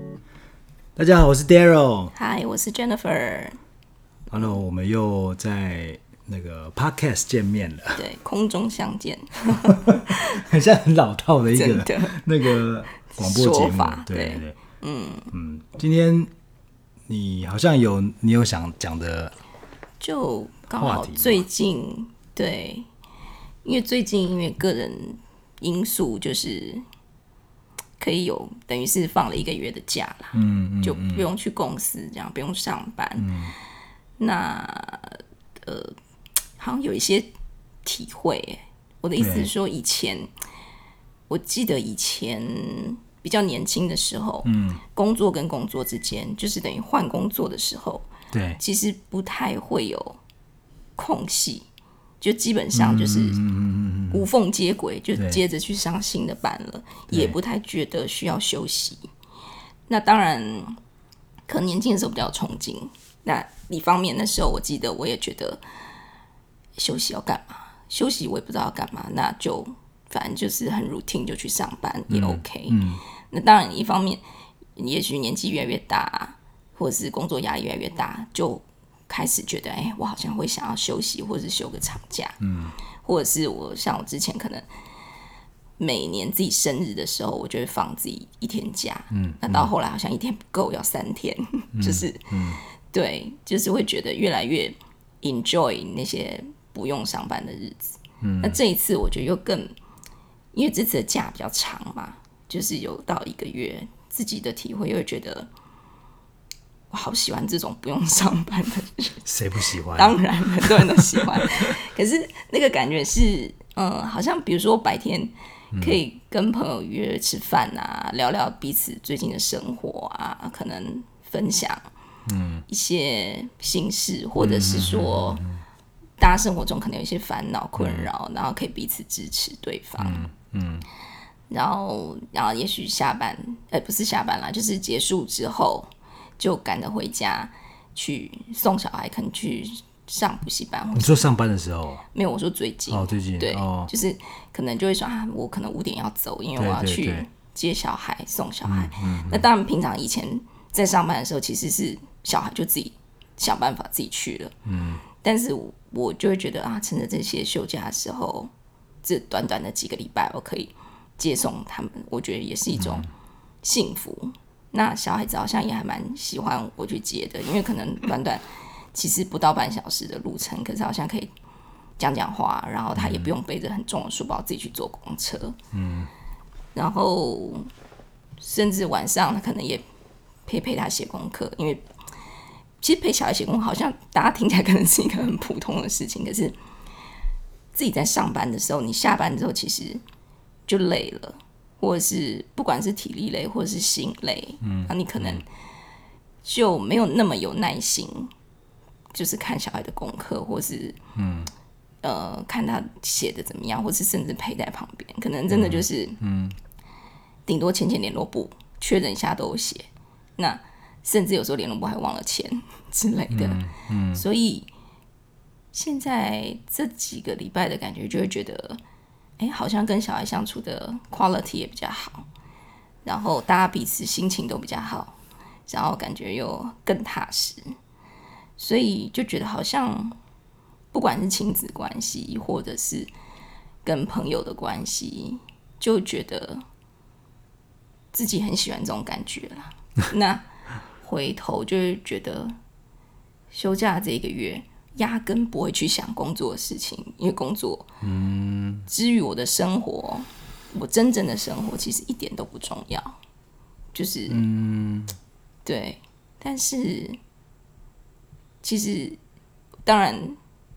大家好，我是 Daryl。Hi，我是 Jennifer。Hello，我们又在那个 Podcast 见面了。对，空中相见，很像很老套的一个的那个广播节目。对对，对，嗯嗯，今天你好像有你有想讲的。就刚好最近对，因为最近因为个人因素，就是可以有等于是放了一个月的假啦，嗯，嗯，嗯，就不用去公司，这样不用上班。嗯、那呃，好像有一些体会。我的意思是说，以前我记得以前比较年轻的时候，嗯，工作跟工作之间，就是等于换工作的时候。对，其实不太会有空隙，就基本上就是无缝接轨，就接着去上新的班了，也不太觉得需要休息。那当然，可能年轻的时候比较憧憬。那一方面，那时候我记得我也觉得休息要干嘛？休息我也不知道要干嘛，那就反正就是很 routine 就去上班也 OK。嗯，那当然，一方面也许年纪越来越大。或者是工作压力越来越大，就开始觉得，哎、欸，我好像会想要休息，或者是休个长假，嗯，或者是我像我之前可能每年自己生日的时候，我就会放自己一天假，嗯，那到后来好像一天不够，要三天，嗯、就是，嗯，对，就是会觉得越来越 enjoy 那些不用上班的日子，嗯，那这一次我觉得又更，因为这次的假比较长嘛，就是有到一个月，自己的体会又会觉得。我好喜欢这种不用上班的人，谁不喜欢？当然很多人都喜欢。可是那个感觉是，嗯，好像比如说白天可以跟朋友约吃饭啊，聊聊彼此最近的生活啊，可能分享嗯一些心事，或者是说大家生活中可能有一些烦恼困扰，然后可以彼此支持对方，嗯，然后然后也许下班，哎，不是下班啦，就是结束之后。就赶着回家去送小孩，可能去上补习班。你说上班的时候？没有，我说最近。哦，最近。对，哦、就是可能就会说啊，我可能五点要走，因为我要去接小孩、送小孩。嗯嗯、那当然，平常以前在上班的时候，其实是小孩就自己想办法自己去了。嗯。但是我就会觉得啊，趁着这些休假的时候，这短短的几个礼拜，我可以接送他们，我觉得也是一种幸福。嗯那小孩子好像也还蛮喜欢我去接的，因为可能短短其实不到半小时的路程，可是好像可以讲讲话，然后他也不用背着很重的书包自己去坐公车，嗯，然后甚至晚上他可能也陪陪他写功课，因为其实陪小孩写功课好像大家 听起来可能是一个很普通的事情，可是自己在上班的时候，你下班之后其实就累了。或者是不管是体力累，或者是心累，嗯，那你可能就没有那么有耐心，就是看小孩的功课，或是嗯呃看他写的怎么样，或是甚至陪在旁边，可能真的就是嗯，顶多签签联络簿，确认一下都有写，那甚至有时候联络簿还忘了签 之类的，嗯，嗯，所以现在这几个礼拜的感觉，就会觉得。哎，好像跟小孩相处的 quality 也比较好，然后大家彼此心情都比较好，然后感觉又更踏实，所以就觉得好像不管是亲子关系，或者是跟朋友的关系，就觉得自己很喜欢这种感觉啦。那回头就会觉得休假这一个月。压根不会去想工作的事情，因为工作，嗯，至于我的生活，我真正的生活其实一点都不重要，就是，嗯，对。但是，其实，当然，